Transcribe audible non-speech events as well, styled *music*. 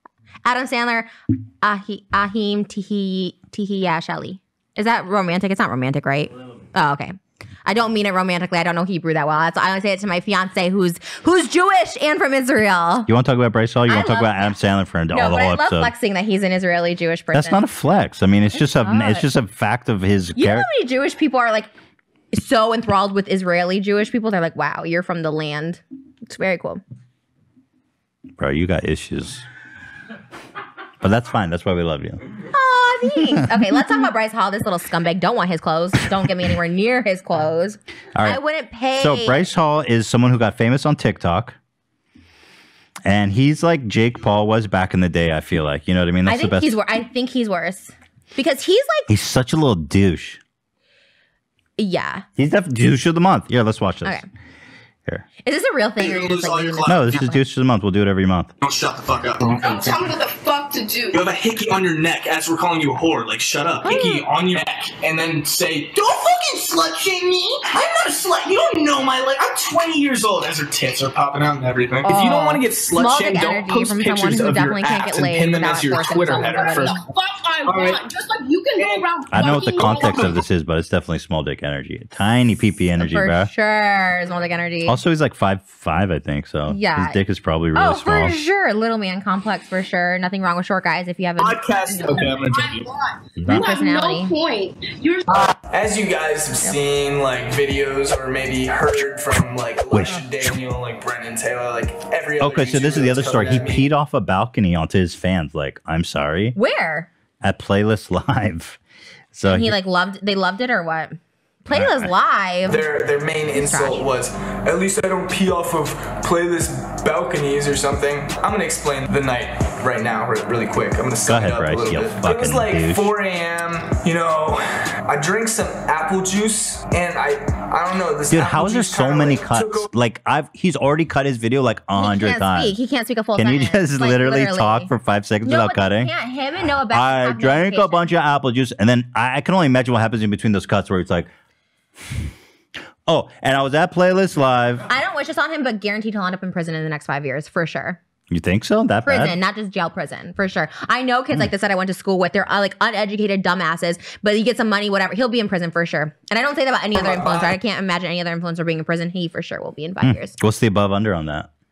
Adam Sandler. Ahi, ahim tihi tihi yashali. Is that romantic? It's not romantic, right? Oh, okay. I don't mean it romantically. I don't know Hebrew that well. That's I only say it to my fiance who's who's Jewish and from Israel. You want to talk about Bryce Hall? You I want to talk about Adam Sandler for all No, the but whole I love episode? flexing that he's an Israeli Jewish person. That's not a flex. I mean, it's just a it's just a fact of his You know how many Jewish people are like so enthralled with Israeli Jewish people? They're like, wow, you're from the land. It's very cool. Bro, you got issues. But that's fine. That's why we love you. Oh, I mean. Okay, let's talk about Bryce Hall. This little scumbag. Don't want his clothes. Don't get me anywhere near his *laughs* clothes. All right. I wouldn't pay. So Bryce Hall is someone who got famous on TikTok. And he's like Jake Paul was back in the day, I feel like. You know what I mean? I That's the think best. he's. wor- I think he's worse because he's like, He's such a little douche. yeah. He's definitely douche of the month. Yeah, let's watch this. Okay. Here. Is this a real thing? Or you're just like leaving this No, this is out? douche of the month. We'll do it every month. Don't shut the fuck up. Don't tell me what the fuck to do. You have a hickey on your neck as we're calling you a whore. Like, shut up. Hickey oh. on your neck. And then say, don't fucking slut shame me. I'm not a slut. You don't know my life. I'm 20 years old as her tits are popping out and everything. Oh. if you don't want to get slut Small shamed, don't energy post from someone pictures who of your definitely can't abs get and laid pin them as your Twitter something header. on First, somebody. Fuck I All right. want. Just like you can go around. I know what the context of this is, but it's definitely small dick energy. Tiny PP energy, For bro. sure, small dick energy. Also, he's like five five, I think. So Yeah. his dick is probably really oh, small. for sure, little man complex for sure. Nothing wrong with short guys if you have a podcast. Okay, I'm going to tell you. You have no point. You're uh, As you guys have seen, like videos or maybe heard from like Elijah Daniel, like Brennan Taylor, like every other Okay, so this is the other story. He me. peed off a balcony onto his fans. Like, I'm sorry, Where? at Playlist Live. *laughs* So He like loved. They loved it or what? Playlist live. Their their main insult was, at least I don't pee off of playlist balconies or something. I'm gonna explain the night right now, re- really quick. I'm gonna sum ahead, it up Bryce, a little you bit. It was like douche. 4 a.m. You know, I drank some apple juice and I I don't know this. Dude, how is there so many like, cuts? took Like I've he's already cut his video like a He hundred can't times. speak. He can't speak a full Can you sentence. just Like, literally, talk for five seconds no, without but cutting? He can't. Him and Noah Beck I have drank a bunch of apple juice, and then I, I can only imagine what happens in between those cuts where it's like, *laughs* oh, and I was at Playlist Live. I don't wish this on him, but guaranteed he'll end up in prison in the next five years for sure. You think so? That Prison, bad? not just jail prison, for sure. I know kids like this that I went to school with. They're uh, like uneducated dumbasses, but you get some money, whatever. He'll be in prison for sure. And I don't say that about any other influencer. I can't imagine any other influencer being in prison. He for sure will be in five years. What's the above under on that?